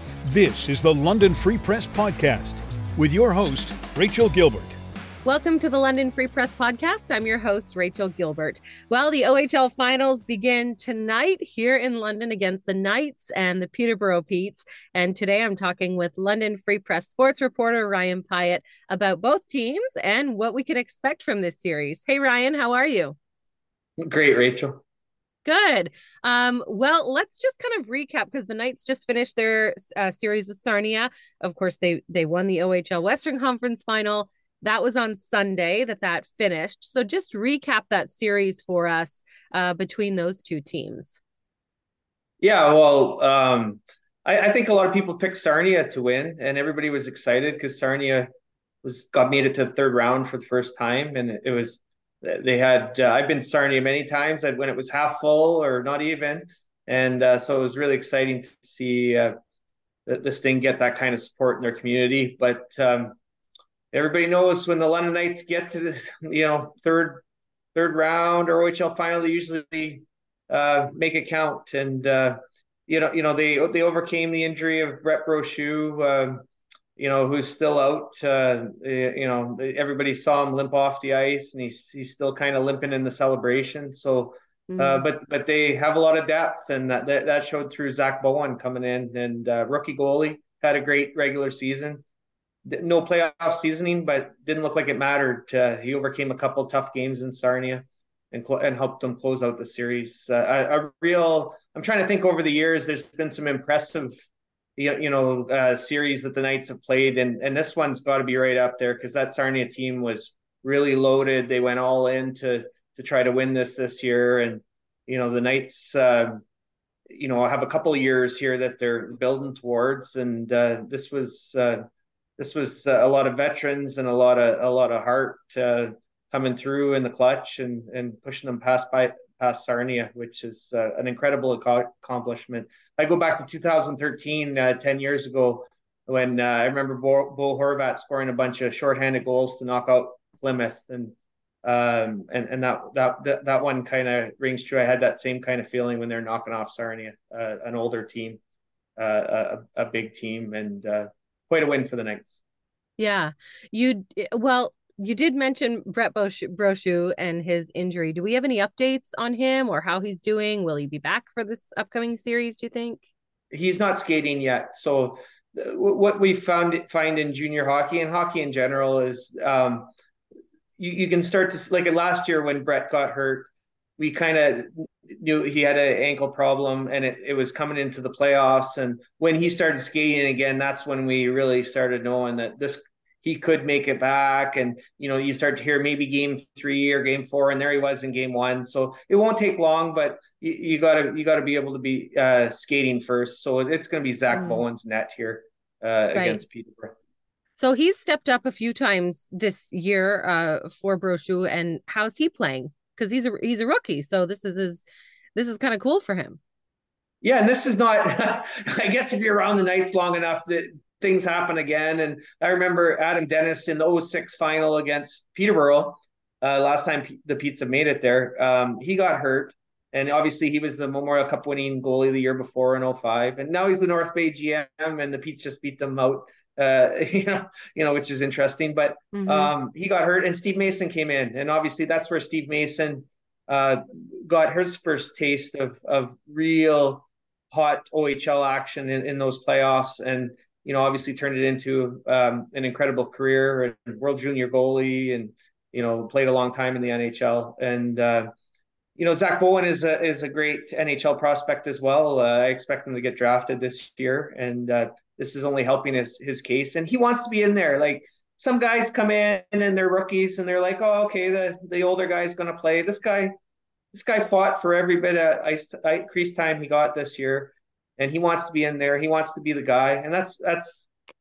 This is the London Free Press Podcast with your host, Rachel Gilbert. Welcome to the London Free Press Podcast. I'm your host, Rachel Gilbert. Well, the OHL finals begin tonight here in London against the Knights and the Peterborough Petes. And today I'm talking with London Free Press sports reporter Ryan Pyette about both teams and what we can expect from this series. Hey, Ryan, how are you? Great, Rachel. Good. Um, well, let's just kind of recap because the Knights just finished their uh, series with Sarnia. Of course, they they won the OHL Western Conference final that was on Sunday that that finished. So just recap that series for us uh, between those two teams. Yeah, well, um, I, I, think a lot of people picked Sarnia to win, and everybody was excited because Sarnia was got made it to the third round for the first time, and it was they had. Uh, I've been Sarnia many times when it was half full or not even, and uh, so it was really exciting to see uh, this thing get that kind of support in their community. But um, everybody knows when the London Knights get to the you know third third round or OHL final, they usually uh, make it count. And uh, you know, you know, they they overcame the injury of Brett Brochu, uh, you know, who's still out. Uh, you know, everybody saw him limp off the ice, and he's he's still kind of limping in the celebration. So. Uh, mm-hmm. but but they have a lot of depth, and that that, that showed through Zach Bowen coming in, and uh, rookie goalie had a great regular season no playoff seasoning, but didn't look like it mattered. Uh, he overcame a couple tough games in Sarnia and cl- and helped them close out the series. Uh, a, a, real, I'm trying to think over the years. There's been some impressive, you know, uh, series that the Knights have played, and and this one's got to be right up there because that Sarnia team was really loaded. They went all in to to try to win this this year, and you know the Knights. Uh, you know, have a couple of years here that they're building towards, and uh, this was uh, this was a lot of veterans and a lot of a lot of heart uh, coming through in the clutch and and pushing them past by past Sarnia, which is uh, an incredible accomplishment. I go back to 2013, uh, 10 years ago, when uh, I remember Bo, Bo Horvat scoring a bunch of shorthanded goals to knock out Plymouth, and um, and and that that that, that one kind of rings true. I had that same kind of feeling when they're knocking off Sarnia, uh, an older team, a, a big team, and quite a win for the Knights. Yeah, you well, you did mention Brett Brochu and his injury. Do we have any updates on him or how he's doing? Will he be back for this upcoming series? Do you think? He's not skating yet. So uh, what we found find in junior hockey and hockey in general is um, you, you can start to like last year when Brett got hurt, we kind of knew he had an ankle problem and it, it was coming into the playoffs. And when he started skating again, that's when we really started knowing that this he could make it back. And you know, you start to hear maybe game three or game four, and there he was in game one. So it won't take long, but you, you gotta you gotta be able to be uh, skating first. So it's gonna be Zach mm. Bowen's net here uh, right. against Peterborough. So he's stepped up a few times this year uh, for Brochu, and how's he playing? because he's a he's a rookie. So this is his this is kind of cool for him. Yeah, and this is not. I guess if you're around the Knights long enough, that things happen again. And I remember Adam Dennis in the 06 final against Peterborough. Uh, last time P- the Petes made it there, um, he got hurt. And obviously, he was the Memorial Cup winning goalie the year before in 05. And now he's the North Bay GM, and the Petes just beat them out uh, you know, you know, which is interesting. But mm-hmm. um, he got hurt, and Steve Mason came in, and obviously that's where Steve Mason uh, got his first taste of of real hot OHL action in, in those playoffs, and you know, obviously turned it into um, an incredible career, and world junior goalie, and you know, played a long time in the NHL, and. Uh, you know, Zach Bowen is a is a great NHL prospect as well. Uh, I expect him to get drafted this year, and uh, this is only helping his his case, and he wants to be in there. Like some guys come in and they're rookies, and they're like, oh, okay, the the older guy's going to play. This guy, this guy fought for every bit of ice, ice crease time he got this year, and he wants to be in there. He wants to be the guy, and that's that's